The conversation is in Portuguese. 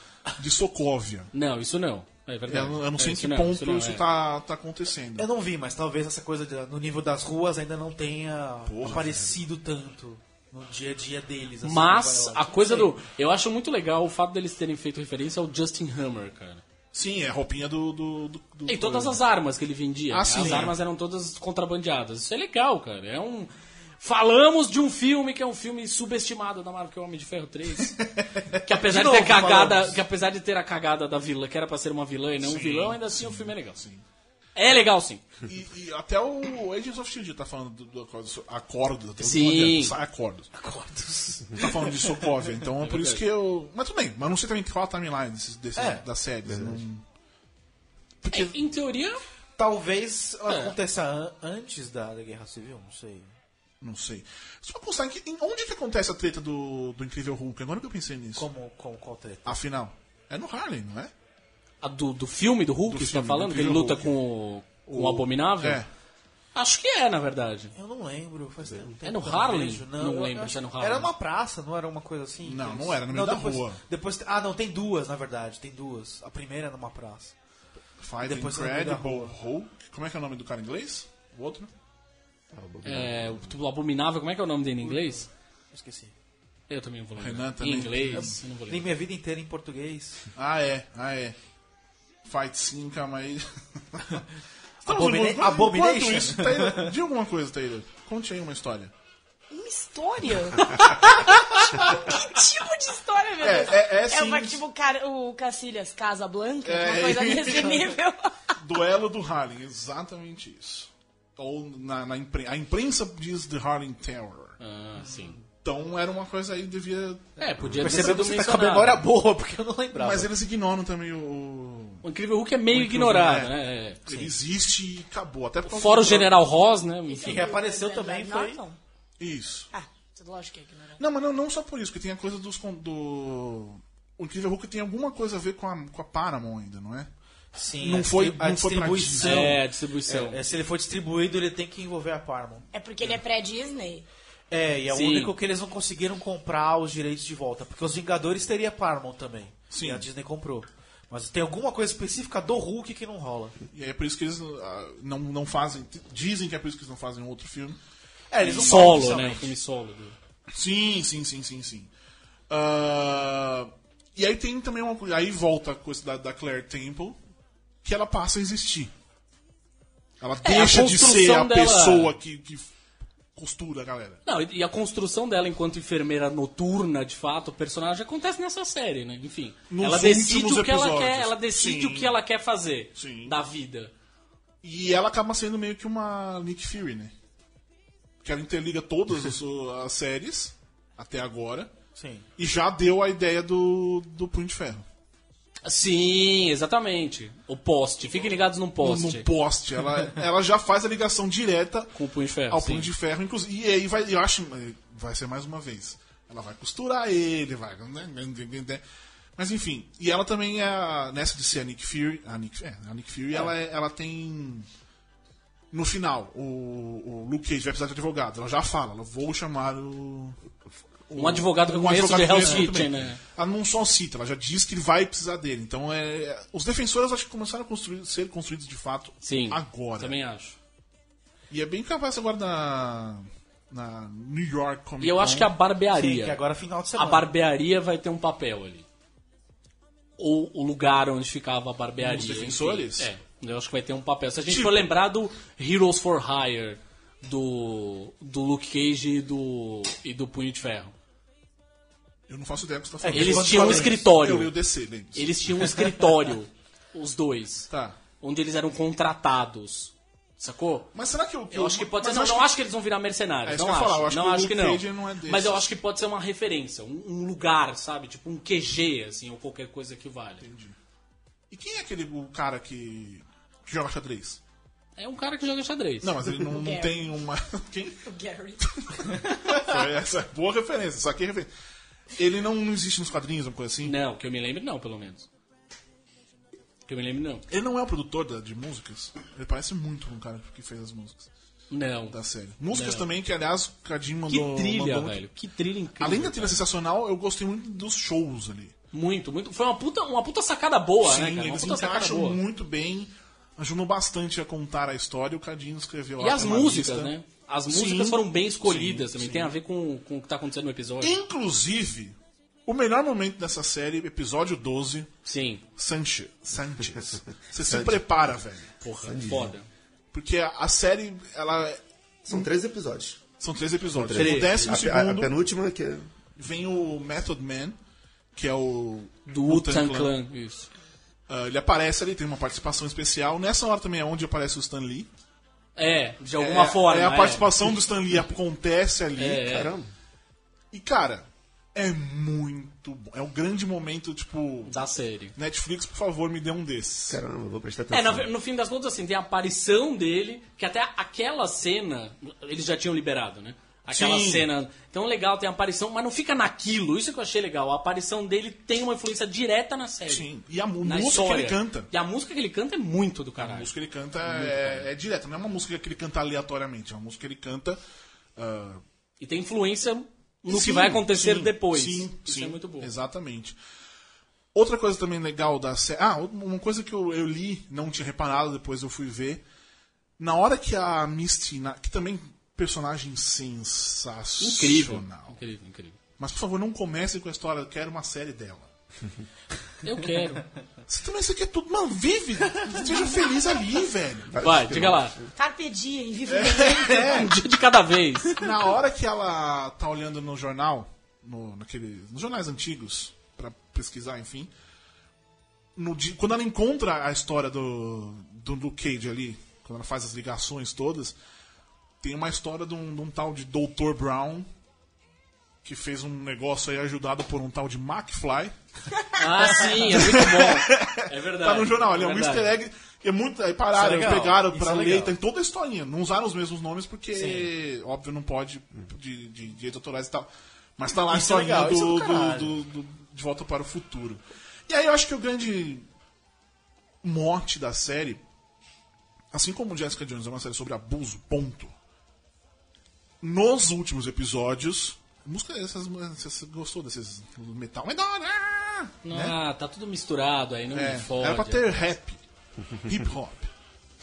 de Sokovia. Não, isso não. É Eu verdade. não, eu não sei É, em que não, ponto isso, não, é. tá, tá acontecendo. Eu não vi, mas talvez essa coisa de- no nível das ruas ainda não tenha aparecido tanto no dia a dia deles. assim, Mas em Nova a York. coisa Não do. é Eu acho muito legal o fato deles terem feito referência ao Justin Hammer, cara. Sim, é a roupinha do. do, do, do- E todas as armas que ele vendia. Ah, né? sim. As armas eram todas contrabandeadas. Isso é legal, cara. É um. Falamos de um filme que é um filme subestimado da Marvel, que é o Homem de Ferro 3. que apesar de, De ter novo, cagada, falamos. que apesar de ter a cagada da vilã, que era pra ser uma vilã e não um vilão, ainda assim o filme é legal. É legal sim. E, e até o Agents of Shield tá falando do, do acordo- acordo. tá Sim. falando de- Sai acordos. Tá falando de Sokovia, então é por isso que eu. Mas tudo bem, mas não sei também qual a timeline desses, desses, É. das séries. Não... É, em teoria, Talvez ela É. aconteça an- antes da, da Guerra Civil, não sei. Não sei. Só pra constar, em, que- em onde que acontece a treta do, do Incrível Hulk? Agora que eu pensei nisso. Como, como qual treta? Afinal, é no Harlem, não é? a do, do filme do Hulk, Do que você filme, tá falando, do que ele filme luta Hulk. com o, com o Abominável? É. Acho que é, na verdade. Eu não lembro, faz tempo. É no que eu não Harlem? vejo, Não, Não eu- lembro eu- se é no Era Harlem. uma praça, não era uma coisa assim? Não, Que não era, no meio da depois, rua. Depois, ah, não, tem duas, na verdade, tem duas. A primeira é numa praça. Fight Depois você Incredible muda a rua. Hulk. Como é que é o nome do cara em inglês? O outro? É, o- o Abominável, como é que é o nome dele em inglês? Esqueci. Eu também não vou lembrar. Renan Em também. inglês, eu não vou Li lembrar. minha vida inteira em português. Ah, é, ah, é. Fight sim, calma aí. tá Estamos Abomina- no- enquanto Abomination. isso, Taylor, de alguma coisa, Taylor. Conte aí uma história. Uma história? que tipo de história, meu É, Deus? é- é uma sim. tipo cara, o Cacilhas, Casa Blanca, É, uma coisa isso. nesse nível. Duelo do Harlem, exatamente isso. Ou na, na impren- a imprensa diz The Harlem Terror. Ah, sim. Então era uma coisa aí devia. É, podia ter Percebeu sido que você tá com a mencionado. memória boa, porque eu não lembrava. Mas eles ignoram também o. O Incrível Hulk é meio Incrível, ignorado, é. né? É. Ele existe e acabou. Até por causa Fora o do- General Ross, né? Enfim. Quem reapareceu também Não, foi... não. Isso. Ah, lógico que é ignorante. Não, mas não, não só por isso, que tem a coisa dos. con- Do... O Incrível Hulk tem alguma coisa a ver com a, com a Paramount ainda, não é? Sim, Não a foi- distri- a não foi pra então. distribuição. É, distribuição. É, é, se ele for distribuído, ele tem que envolver a Paramount. É porque ele é pré-Disney. É, e é Sim. o único que eles não conseguiram comprar os direitos de volta. Porque os Vingadores teria Paramount também. Sim. E a Disney comprou. Mas tem alguma coisa específica do Hulk que não rola. E aí é por isso que eles ah, não, não fazem. Dizem que é por isso que eles não fazem um outro filme. É, eles não falam Solo, né? O oficialmente. filme solo. do- Sim, sim, sim, sim, sim. Ah, e aí tem também uma coisa. Aí volta a coisa da, da Claire Temple, que ela passa a existir. Ela deixa de É, construção ser a dela- pessoa que, que costura a galera. Não, e e a construção dela enquanto enfermeira noturna, de fato, o personagem acontece nessa série, né? Enfim, Nos ela decide últimos o que ela episódios. quer, ela decide Sim. o que ela quer fazer Sim. da vida. E ela acaba sendo meio que uma Nick Fury, né? Que ela interliga todas as, as séries até agora. Sim. E já deu a ideia do, do Punho de Ferro. Sim, exatamente. O poste. Fiquem ligados no poste. No poste. Ela, ela já faz a ligação direta Com o punho de ferro. ao É, sim. Ah, Punho de Ferro, inclusive. E aí vai, eu acho, eh, vai ser mais uma vez. Ela vai costurar ele, vai. né, Mas enfim, e ela também é. Nessa de ser a Nick Fury. A Nick, é, a Nick Fury, Ela, é- ela tem. No final, o, o Luke Cage vai precisar de advogado. Ela já fala, ela vou chamar o. Um advogado que eu um conheço de advogado Hell's que eu conheço Kitchen, também. né? Ela não só cita, ela já diz que ele vai precisar dele. Então é. Os defensores acho que começaram a construir, ser construídos de fato Sim. agora. Também acho. E é bem capaz agora na. Na New York Comic Con. E eu acho que a Então, Sim, que barbearia. agora é final de a semana. barbearia vai ter um papel ali. Ou o lugar onde ficava a barbearia. Os defensores? enfim. É, eu acho que vai ter um papel. Se a gente Tipo- for lembrar do Heroes for Hire, do, do Luke Cage e do, e do Punho de Ferro. Eu não faço ideia do que você tá falando. Eles Eu tinham um leio- escritório. Eu leio DC, lembro. Eles tinham um escritório, os dois, Tá. onde eles eram contratados. Sacou? Mas será que eu. Eu acho que pode ser. mas Não, eu não acho que eles vão virar mercenários. É isso não que eu ia acho. falar, eu acho não que o acho que Luke não. Cage não é desses. Mas eu acho que pode ser uma referência, um, um lugar, sabe? Tipo um QG, assim, ou qualquer coisa que valha. E quem é aquele o cara que. que joga xadrez? É um cara que joga xadrez. Não, mas ele não, não Gary. tem uma. Quem? O Gary. Foi Essa é boa referência, só que é referência. Ele não, não existe nos quadrinhos, uma coisa assim. Não, que eu me lembre não, pelo menos. Que eu me lembre não. Ele não é o produtor da- de músicas. Ele parece muito com o cara que fez as músicas Não. da série. Músicas Não. também que, aliás, o Cadinho Que mandou. trilha, mandou muito. velho. Que trilha incrível. Além da trilha sensacional, eu gostei muito dos shows ali. Muito, muito. Foi uma puta, uma puta sacada boa, Sim, né, cara? Uma eles puta sacada encaixam boa. muito bem. Ajudam bastante a contar a história. O Cadinho escreveu E lá, as tem uma músicas, lista. né? As músicas Sim. foram bem escolhidas Sim, também. sim. Tem a ver com, com o que tá acontecendo no episódio. Inclusive, o melhor momento dessa série, episódio 12, Sim. Sanchez. Sanchez. Você se prepara, velho. Porra, foda. Porque a, a série, ela. é, São três episódios. São três episódios. três. O décimo A, a, a segundo penúltima, que é. vem o Method Man, que é o. Do Wu-Tang Clan. Isso. Ah, ele aparece ali, tem uma participação especial. Nessa hora também é onde aparece o Stan Lee. É, de alguma é, forma. É, a é. participação do Stan Lee acontece ali. É, é. Caramba. E, cara, é muito bom. É um grande momento, tipo. da série. Netflix, por favor, me dê um desses. Caramba, vou prestar atenção. É, no, no fim das contas, assim, tem a aparição dele, que até aquela cena, eles já tinham liberado, né? Aquela Sim. cena. Então, legal, tem a aparição, mas não fica naquilo. Isso que eu achei legal. A aparição dele tem uma influência direta na série. Sim. E a mu- Na música história. que ele canta. E a música que ele canta é muito do A caralho. música que ele canta é, é direta, não é uma música que ele canta aleatoriamente, é uma música que ele canta. ah, E tem influência no sim, que vai acontecer sim, depois. Sim, Isso sim, é muito bom. Exatamente. Outra coisa também legal da série. Ah, uma coisa que eu, eu li, não tinha reparado, depois eu fui ver. Na hora que a Misty, na- que também personagem sensacional. Incrível. Incrível, incrível. Mas por favor, não comece com a história, eu quero uma série dela. Eu quero. Você também, isso aqui é tudo, mano, vive! Seja feliz ali, velho. Vai, diga lá. Carpe diem, vive bem. É. Um dia de cada vez. Na hora que ela tá olhando no jornal, no, naquele, nos jornais antigos, pra pesquisar, enfim. no di- quando ela encontra a história do, do Luke Cage ali, quando ela faz as ligações todas, tem uma história de um, de um tal de Dr. Brown, que fez um negócio aí ajudado por um tal de McFly. Ah, sim, é muito bom. É verdade. Tá no jornal, ali é um verdade. easter egg. E é muito, aí pararam, Isso é legal, pegaram isso pra é ler, legal. tem toda a historinha. Não usaram os mesmos nomes porque, óbvio, não pode de, de, de direitos autorais e tal. Mas tá lá a Isso é historinha legal, isso é um do, do do, caralho. do- do De Volta para o Futuro. E aí eu acho que o grande mote da série, assim como Jessica Jones é uma série sobre abuso, ponto. Nos últimos episódios, a música, essas, você gostou desses metal? Metal! Ah! Ah, tá tudo misturado aí, não É, me fode. era pra ter rap, hip hop.